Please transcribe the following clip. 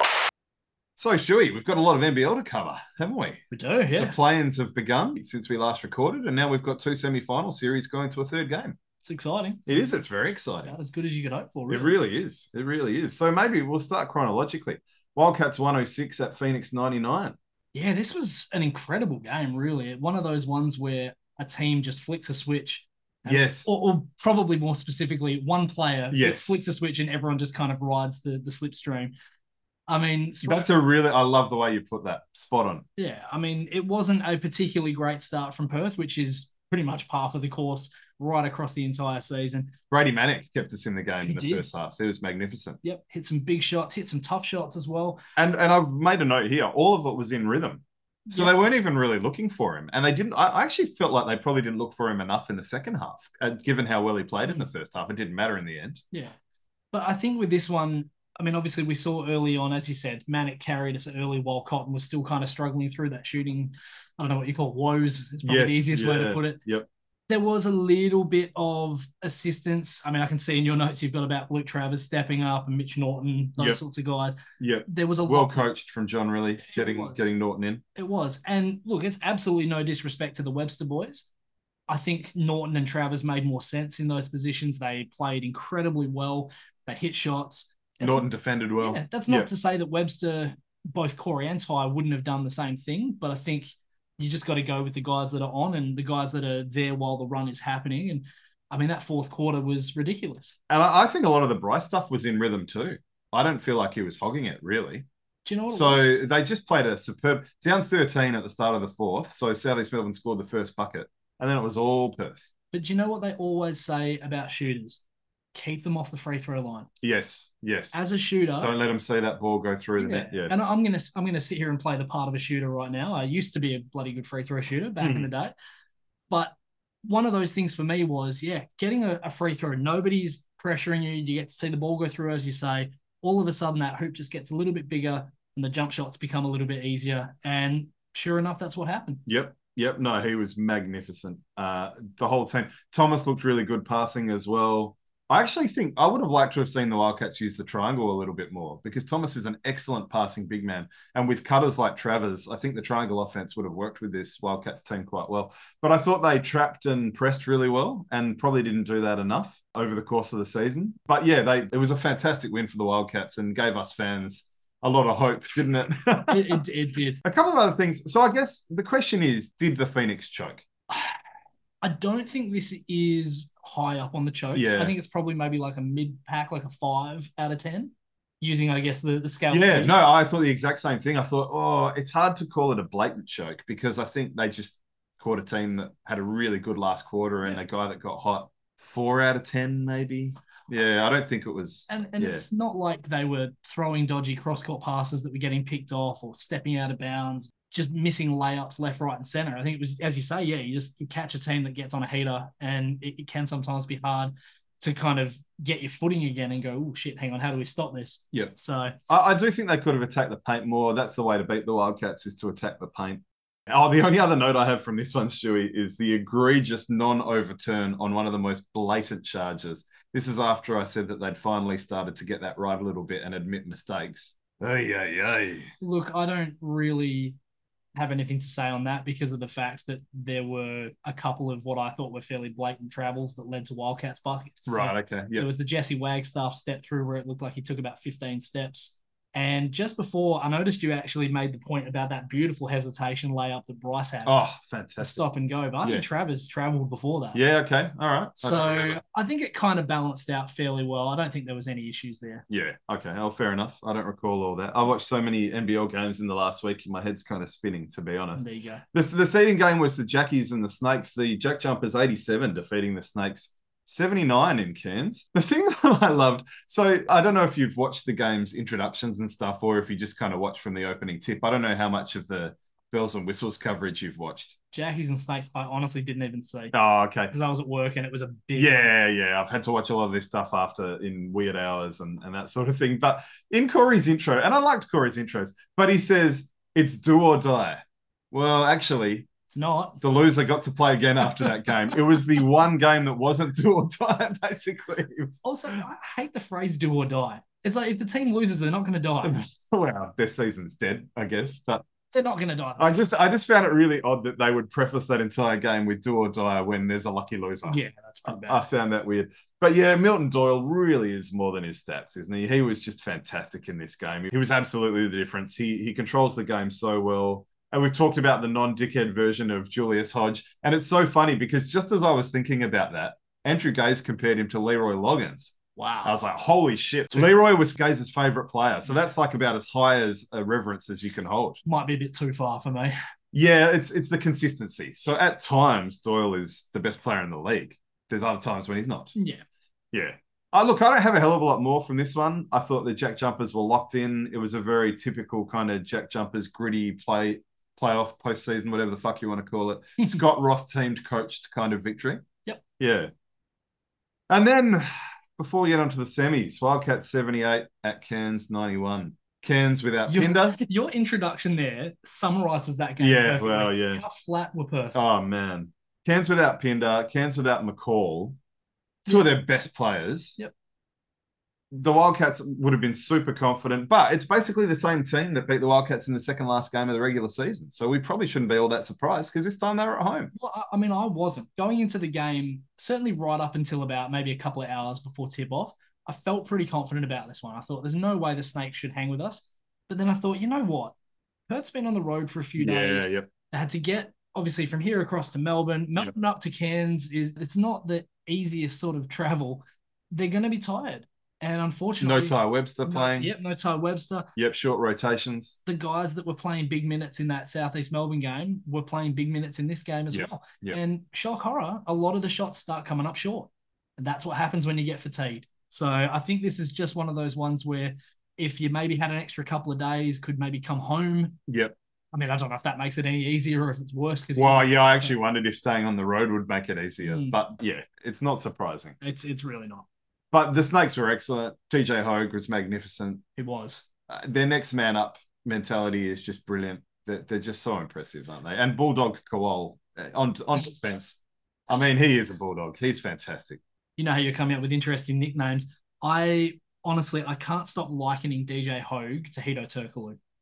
So, Shuey, we've got a lot of NBL to cover, haven't we? We do, The yeah. play-ins have begun since we last recorded, and now we've got two semi-final series going to a third game. It's exciting. It is. It's very exciting. About as good as you could hope for, It really. really is. It really is. So maybe we'll start chronologically. Wildcats 106 at Phoenix 99. yeah, this was an incredible game, really. One of those ones where a team just flicks a switch. and- Yes. Or, or probably more specifically, one player Yes. flicks a switch and everyone just kind of rides the, the slipstream. I mean, thro- That's a really, I love the way you put that. Spot on. Yeah, I mean, it wasn't a particularly great start from Perth, which is pretty much par for the course right across the entire season. Brady Manick kept us in the game He in the did. first half. It was magnificent. Yep, hit some big shots, hit some tough shots as well. And and I've made a note here. All of it was in rhythm. So Yeah. they weren't even really looking for him. And they didn't, I I actually felt like they probably didn't look for him enough in the second half, uh, given how well he played in the first half. It didn't matter in the end. Yeah. But I think with this one, I mean, obviously we saw early on, as you said, Manic carried us early while Cotton was still kind of struggling through that shooting. I don't know what you call woes. It's probably the Yes, easiest way yeah, to put it. yep. There was a little bit of assistance. I mean, I can see in your notes you've got about Luke Travers stepping up and Mitch Norton, those Yep. sorts of guys. Yep. There was a lot Well coached from John Riley, getting was. getting Norton in. It was. And look, it's absolutely no disrespect to the Webster boys. I think Norton and Travers made more sense in those positions. They played incredibly well. They hit shots. That's- Norton defended well. yeah, that's not yeah. to say that Webster, both Corey and Ty, wouldn't have done the same thing, but I think you just got to go with the guys that are on and the guys that are there while the run is happening. And I mean, that fourth quarter was ridiculous. And I, I think a lot of the Bryce stuff was in rhythm too. I don't feel like he was hogging it really. Do you know what? it So was? they just played a superb down 13 at the start of the fourth. So Southeast Melbourne scored the first bucket, and then it was all Perth. But do you know what they always say about shooters? Keep them off the free throw line. Yes, yes. As a shooter, don't let them see that ball go through the Yeah. net. Yeah, And I'm gonna I'm gonna sit here and play the part of a shooter right now. I used to be a bloody good free throw shooter back in the Mm-hmm. day, but one of those things for me was yeah, getting a, a free throw. Nobody's pressuring you. You get to see the ball go through, as you say. All of a sudden, that hoop just gets a little bit bigger, and the jump shots become a little bit easier. And sure enough, that's what happened. yep, yep. No, he was magnificent. Uh, the whole team. Thomas looked really good passing as well. I actually think I would have liked to have seen the Wildcats use the triangle a little bit more because Thomas is an excellent passing big man. And with cutters like Travers, I think the triangle offense would have worked with this Wildcats team quite well. But I thought they trapped and pressed really well and probably didn't do that enough over the course of the season. But yeah, they it was a fantastic win for the Wildcats and gave us fans a lot of hope, didn't it? It, it, it did. a couple of other things. So I guess the question is, did the Phoenix choke? I don't think this is high up on the chokes. Yeah. I think it's probably maybe like a mid pack, like a five out of ten, using I guess the the scale. Yeah, thing. no, I thought the exact same thing. I thought, oh, it's hard to call it a blatant choke because I think they just caught a team that had a really good last quarter and Yeah. a guy that got hot four out of 10, maybe. Yeah, I don't think it was. And, and Yeah. it's not like they were throwing dodgy cross court passes that were getting picked off or stepping out of bounds, just missing layups left, right, and center. I think it was, as you say, yeah, you just you catch a team that gets on a heater, and it, it can sometimes be hard to kind of get your footing again and go, oh shit, hang on, how do we stop this? Yep. So I, I do think they could have attacked the paint more. That's the way to beat the Wildcats is to attack the paint. Oh, the only other note I have from this one, Stewie, is the egregious non-overturn on one of the most blatant charges. This is after I said that they'd finally started to get that right a little bit and admit mistakes. Ay, ay, ay. look, I don't really have anything to say on that because of the fact that there were a couple of what I thought were fairly blatant travels that led to Wildcats buckets. So- uh, Right, okay. Yeah. There was the Jesse Wagstaff step through where it looked like he took about 15 steps. And just before, I noticed you actually made the point about that beautiful hesitation layup that Bryce had, Oh, the fantastic. stop and go. But I Yeah. think Travers traveled before that. Yeah, okay. All right. I don't So remember. I think it kind of balanced out fairly well. I don't think there was any issues there. yeah, okay. Oh, fair enough. I don't recall all that. I watched so many NBL games in the last week. My head's kind of spinning, to be honest. There you go. The, the seeding game was the Jackies and the Snakes. The Jack Jumpers 87 defeating the Snakes 79 in Cairns. The thing that I loved, so I don't know if you've watched the game's introductions and stuff, or if you just kind of watch from the opening tip. I don't know how much of the bells and whistles coverage you've watched. Jackies and Snakes, I honestly didn't even see Oh, okay. because I was at work and it was a big. Yeah, yeah. I've had to watch a lot of this stuff after in weird hours and, and that sort of thing. But in Corey's intro, and I liked Corey's intros, but he says it's do or die. Well, actually, It's not. The loser got to play again after that game. It was the one game that wasn't do or die, basically. It was- Also, I hate the phrase do or die. It's like if the team loses, they're not going to die. Well, their season's dead, I guess. But They're not going to die. I just, I just found it really odd that they would preface that entire game with "do or die" when there's a lucky loser. yeah, that's I pretty bad. I found that weird. But yeah, Milton Doyle really is more than his stats, isn't he? He was just fantastic in this game. He was absolutely the difference. He he controls the game so well. And we've talked about the non-dickhead version of Julius Hodge. And it's so funny because just as I was thinking about that, Andrew Gaze compared him to Leroy Loggins. wow. I was like, holy shit. Leroy was Gaze's favorite player. So that's like about as high as a reverence as you can hold. Might be a bit too far for me. Yeah, it's it's the consistency. So at times Doyle is the best player in the league. There's other times when he's not. Yeah. Yeah. Uh, look, I don't have a hell of a lot more from this one. I thought the Jack Jumpers were locked in. It was a very typical kind of Jack Jumpers gritty play, playoff, postseason, whatever the fuck you want to call it. Scott Roth teamed coached kind of victory. Yep. Yeah. And then before we get onto the semis, Wildcats 78 at Cairns 91. Cairns without You- Pinder. Your introduction there summarizes that game. Yeah, perfectly. well, yeah. How flat were Perth? Oh, man. Cairns without Pinder. Cairns without McCall. Two of their best players. Yep. The Wildcats would have been super confident, but it's basically the same team that beat the Wildcats in the second last game of the regular season. So we probably shouldn't be all that surprised because this time they were at home. Well, I- I mean, I wasn't going into the game. Certainly, right up until about maybe a couple of hours before tip off, I felt pretty confident about this one. I thought there's no way the snakes should hang with us. But then I thought, you know what? Perth's been on the road for a few days. yep. They had to get obviously from here across to Melbourne. Melbourne up to Cairns is it's not the easiest sort of travel. They're going to be tired, and unfortunately, No Ty Webster no- playing. Yep. Yep, no Ty Webster. Short rotations. the guys that were playing big minutes in that Southeast Melbourne game were playing big minutes in this game as Yeah, well. yeah. And shock horror, a lot of the shots start coming up short. And that's what happens when you get fatigued. So I think this is just one of those ones where if you maybe had an extra couple of days, could maybe come home. Yep. I mean, I don't know if that makes it any easier or if it's worse because Well, yeah, I actually wondered if staying on the road would make it easier, Hmm. but yeah, it's not surprising. it's it's really not. But the Snakes were excellent. TJ Hogue was magnificent. It was. uh, their next man up mentality is just brilliant. They're, they're just so impressive, aren't they? And Bulldog Kowal uh, on on defense. I mean, he is a bulldog. He's fantastic. you know how you're coming up with interesting nicknames. I honestly I can't stop likening DJ Hogue to Hito Turkoglu.